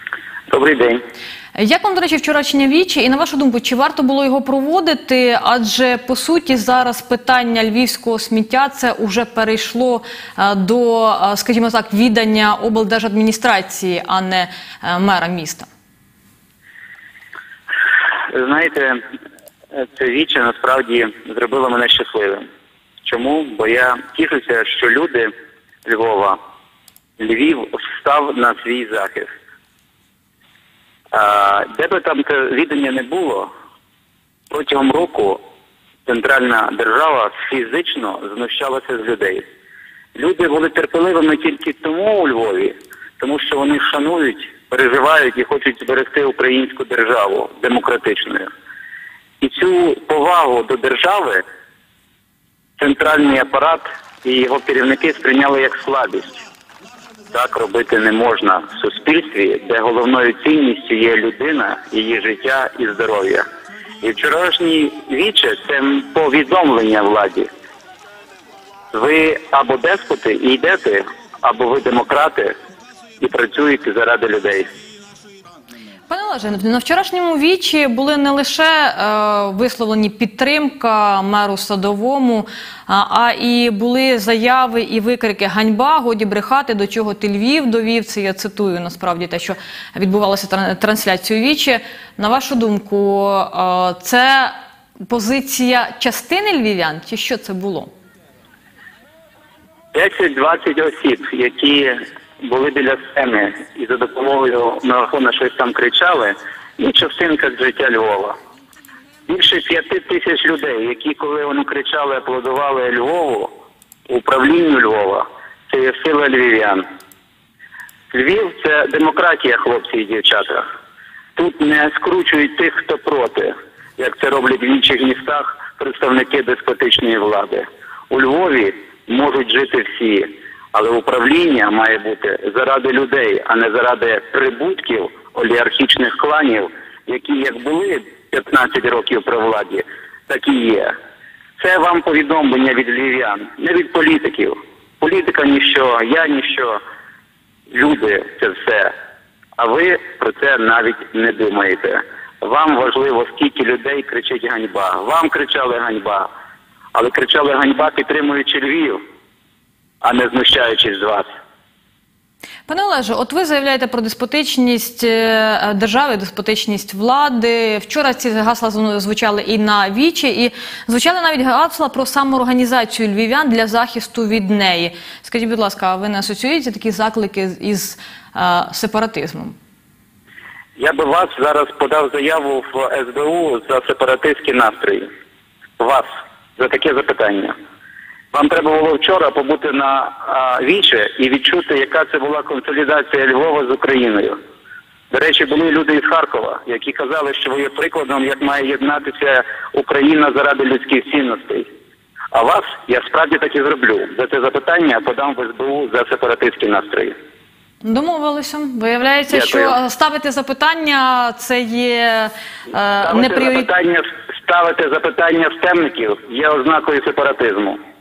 Добрий день. Як вам, до речі, вчорашнє вічі? І на вашу думку, чи варто було його проводити? Адже по суті зараз питання львівського сміття це вже перейшло е, до, е, скажімо так, віддання облдержадміністрації, а не мера міста. Знаєте, це віче насправді зробило мене щасливим. Чому? Бо я тішуся, що люди Львова, Львів встав на свій захист. А, де би там те віддання не було, протягом року центральна держава фізично знущалася з людей. Люди були терпеливими тільки тому у Львові, тому що вони шанують, переживають і хочуть зберегти українську державу демократичною. І цю повагу до держави центральний апарат і його керівники сприйняли як слабість. Так робити не можна в суспільстві, де головною цінністю є людина, її життя і здоров'я. І вчорашній віче це повідомлення владі. Ви або деспоти і йдете, або ви демократи і працюєте заради людей. Пане Олеже, на вчорашньому вічі були не лише е, висловлені підтримка меру садовому, а, а і були заяви і викрики ганьба, годі брехати, до чого ти Львів довів. Це я цитую насправді те, що відбувалося тран- трансляцію вічі. На вашу думку, е, це позиція частини львів'ян, чи що це було? 10-20 осіб, які були біля сцени і за допомогою мегафона щось там кричали, і частинка з життя Львова. Більше п'яти тисяч людей, які, коли вони кричали, аплодували Львову, управлінню Львова, це є сила львів'ян. Львів це демократія, хлопці і дівчата. Тут не скручують тих, хто проти, як це роблять в інших містах представники деспотичної влади. У Львові можуть жити всі, але управління має бути заради людей, а не заради прибутків олігархічних кланів, які як були 15 років при владі, так і є. Це вам повідомлення від львів'ян, не від політиків. Політика ніщо, я ніщо, люди це все. А ви про це навіть не думаєте. Вам важливо, скільки людей кричить ганьба. Вам кричали ганьба, але кричали ганьба, підтримуючи Львів, а не знущаючись з вас. Пане Олеже, от ви заявляєте про деспотичність е, держави, деспотичність влади. Вчора ці гасла звучали і на вічі, і звучали навіть гасла про самоорганізацію львів'ян для захисту від неї. Скажіть, будь ласка, а ви не асоціюєте такі заклики із е, сепаратизмом? Я би вас зараз подав заяву в СБУ за сепаратистські настрої. Вас за таке запитання. Вам треба було вчора побути на а, віче і відчути, яка це була консолідація Львова з Україною. До речі, були люди із Харкова, які казали, що ви є прикладом, як має єднатися Україна заради людських цінностей. А вас я справді так і зроблю. За це запитання подам в СБУ за сепаратистські настрої. Домовилися. Виявляється, Дякую. що ставити запитання це є е, не Ставити запитання, ставити запитання в темників є ознакою сепаратизму.